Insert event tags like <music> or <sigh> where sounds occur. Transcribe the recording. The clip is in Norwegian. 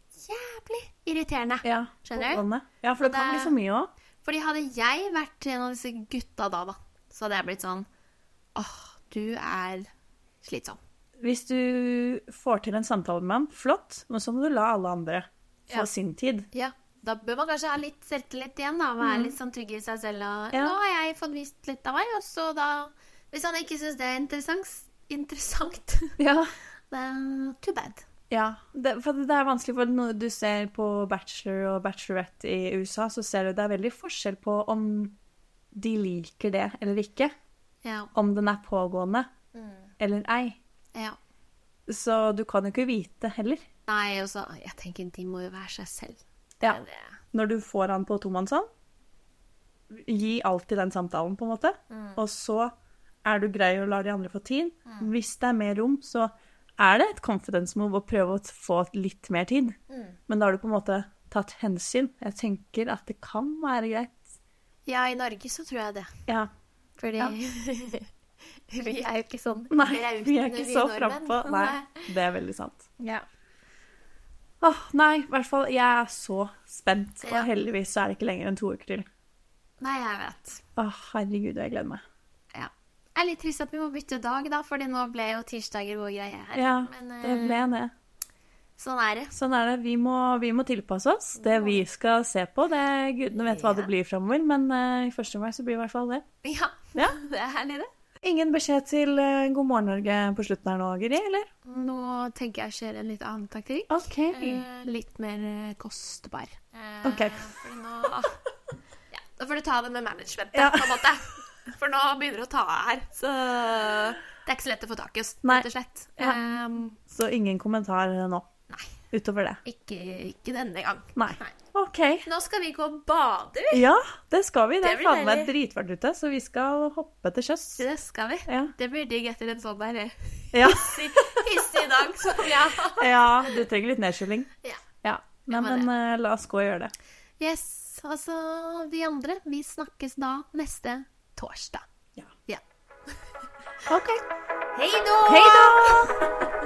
jævlig irriterende. Ja, Skjønner du? pågående. Ja, for det, Og kan det- bli for mye òg. Fordi hadde jeg vært en av disse gutta da, da, så hadde jeg blitt sånn Åh, du er slitsom. Hvis du får til en samtale med ham, flott, men så må du la alle andre få Ja. sin tid. Ja. Da bør man kanskje ha litt selvtillit igjen, da. Være litt sånn trygg i seg selv. Og Mm. Ja. nå har jeg fått vist litt av meg, og så da Hvis han ikke syns det er interessant, interessant <laughs> Ja. det er too bad. det, for det er vanskelig, for når du ser på Bachelor og Bachelorette i USA, så ser du det er veldig forskjell på om de liker det eller ikke. Ja. Om den er pågående eller ei. ja. Så du kan jo ikke vite heller. Nei, og så Jeg tenker de må jo være seg selv. eh, Ja. Det er det. Når du får han på tomannshånd, gi alltid den samtalen, på en måte. Mm. Og så er du grei og lar de andre få tid. Hvis det er mer rom, så er det et confidence move å prøve å t- få litt mer tid. Mm. Men da har du på en måte tatt hensyn. Jeg tenker at det kan være greit. Ja, i Norge så tror jeg det. Ja. Fordi Ja. <laughs> vi er jo ikke sånn Nei, rautende, vi er ikke så nordmenn. frampå. Nei, det er veldig sant. Ja. Åh, nei, i hvert fall, jeg er så spent. Ja. Og heldigvis så er det ikke lenger enn to uker til. Nei, jeg vet. Åh, herregud, jeg gleder meg. Ja. Det er litt trist at vi må bytte dag, da, Fordi nå ble jo tirsdager vår greie her. Ja, Men eh, det ble det. sånn er det. <laughs> Sånn er det. Vi må, vi må tilpasse oss. Det vi skal se på, det gudene vet hva det blir framover, men eh, i første omgang så blir det i hvert fall det. Ja, Ja. det er herlig, det. Ingen beskjed til eh, God morgen Norge på slutten her nå, Guri, eller? Nå tenker jeg skjer en litt annen taktikk. OK. Eh, litt mer eh, kostbar. Eh, Mm. Ok. fordi nå, ja, da får du ta det med managementet, Ja. på en måte. For nå begynner det å ta av her. Så det er ikke så lett å få tak i oss, Nei. rett og slett. Nei. Ehm, Så ingen kommentar eh, nå nei. utover det. Ikke, ikke denne gang. Nei. OK. Nå skal vi gå og bade, vi. Ja, det skal vi. Det Det er blir faen meg deilig. dritvarmt ute, så vi skal hoppe til sjøs. Det skal vi. Ja. Det blir digg etter en sånn der <laughs> eh, Ja. hissig hissig dag som vi har hatt. <laughs> ja, du trenger litt nedkjøling. Ja. Ja. Nei, må men eh, la oss gå og gjøre det. Yes. Altså, vi andre, vi snakkes da neste torsdag. Ja. Ja. OK. Hei då! Hei